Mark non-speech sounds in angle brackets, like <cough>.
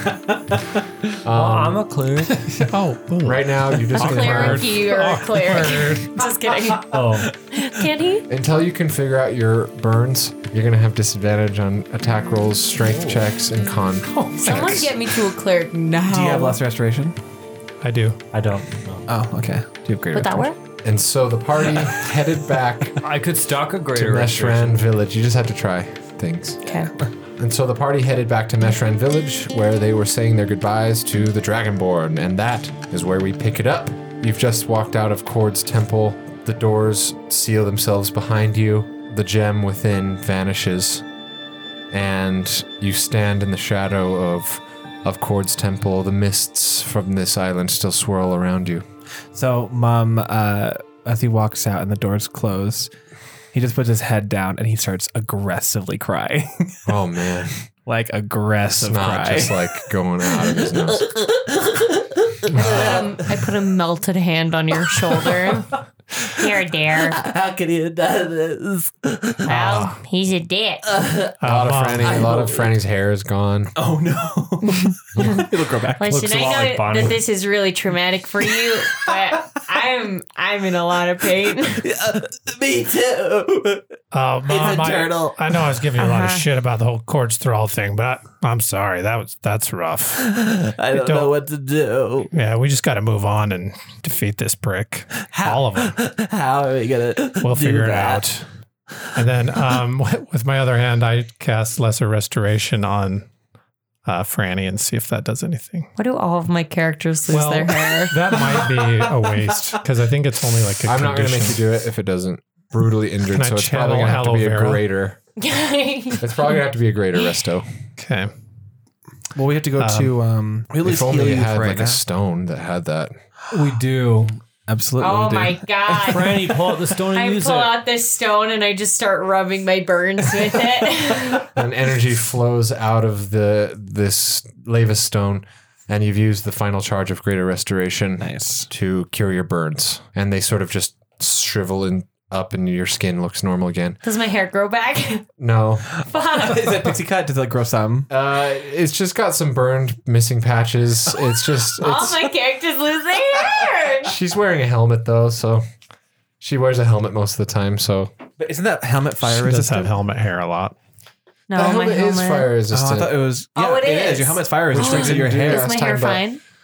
I'm a <laughs> cleric. oh, boom. Right now, you just cleric confirmed you are a cleric. <laughs> Just kidding. <laughs> Oh, Can he? until you can figure out your burns, you're gonna have disadvantage on attack rolls, strength checks, and con. Someone checks. get me to a cleric now. Do you have less restoration? I do. I don't. Oh, okay. Do you have greater Would that work? And so the <laughs> party headed back to I could stock a greater Meshran Village. You just have to try things. Okay. And so the party headed back to Meshran Village, where they were saying their goodbyes to the Dragonborn, and that is where we pick it up. You've just walked out of Kord's temple. The doors seal themselves behind you. The gem within vanishes, and you stand in the shadow of of Kord's temple. The mists from this island still swirl around you. So, mom, uh, as he walks out and the doors close, he just puts his head down and he starts aggressively crying, <laughs> Oh man, like aggressive it's not cry. just like going out of his nose. Um, I put a melted hand on your shoulder. <laughs> Here, there. How could he have done this? Well, he's a dick. A lot of Mom, Franny, a lot of Franny's hair is gone. <laughs> Oh no! He'll grow back. <laughs> Listen, Looks a I lot know like Bonnie. that this is really traumatic for you, but I'm I'm in a lot of pain. Me too. Oh, Mom, I- turtle. I, know I was giving you a lot of Uh-huh. shit about the whole cords thrall thing, but I, I'm sorry. That was that's <laughs> rough. I don't, don't- know what to do. Yeah, we just got to move on and defeat this brick. All of them. How are we gonna? We'll do figure that? it out. And then um, <laughs> with my other hand, I cast Lesser Restoration on uh, Franny and see if that does anything. What do all of my characters lose Well, their hair? <laughs> That might be a waste because I think it's only like a I'm not gonna condition. make you do it if it doesn't brutally injured. Can I so it's probably channel gonna have to be aloe a vera? greater. It's probably gonna have to be a <laughs> greater resto. Okay. Well, we have to go to. Um, we at least if only heal you it had for right like now. a stone that had that. We do. Absolutely. oh we do. my god. Franny, pull out the stone and I use pull it. out this stone and I just start rubbing my burns with it. An energy flows out of the this lava stone, and you've used the final charge of greater restoration Nice. to cure your burns, and they sort of just shrivel and up, and your skin looks normal again. Does my hair grow back? No, <laughs> Fuck. Is that pixie cut? Does that grow some? uh, it's just got some burned, missing patches. It's <laughs> just All it's, my characters lose their hair. she's wearing a helmet though, so she wears a helmet most of the time. So But isn't that helmet fire She does have resistant? helmet hair a lot. No, The my helmet, helmet. is fire Oh, I resistant. thought it was. Yeah, Oh, it it is. is. Your helmet's fire <gasps> resistant to your Is hair. Is last my hair time, but- fine?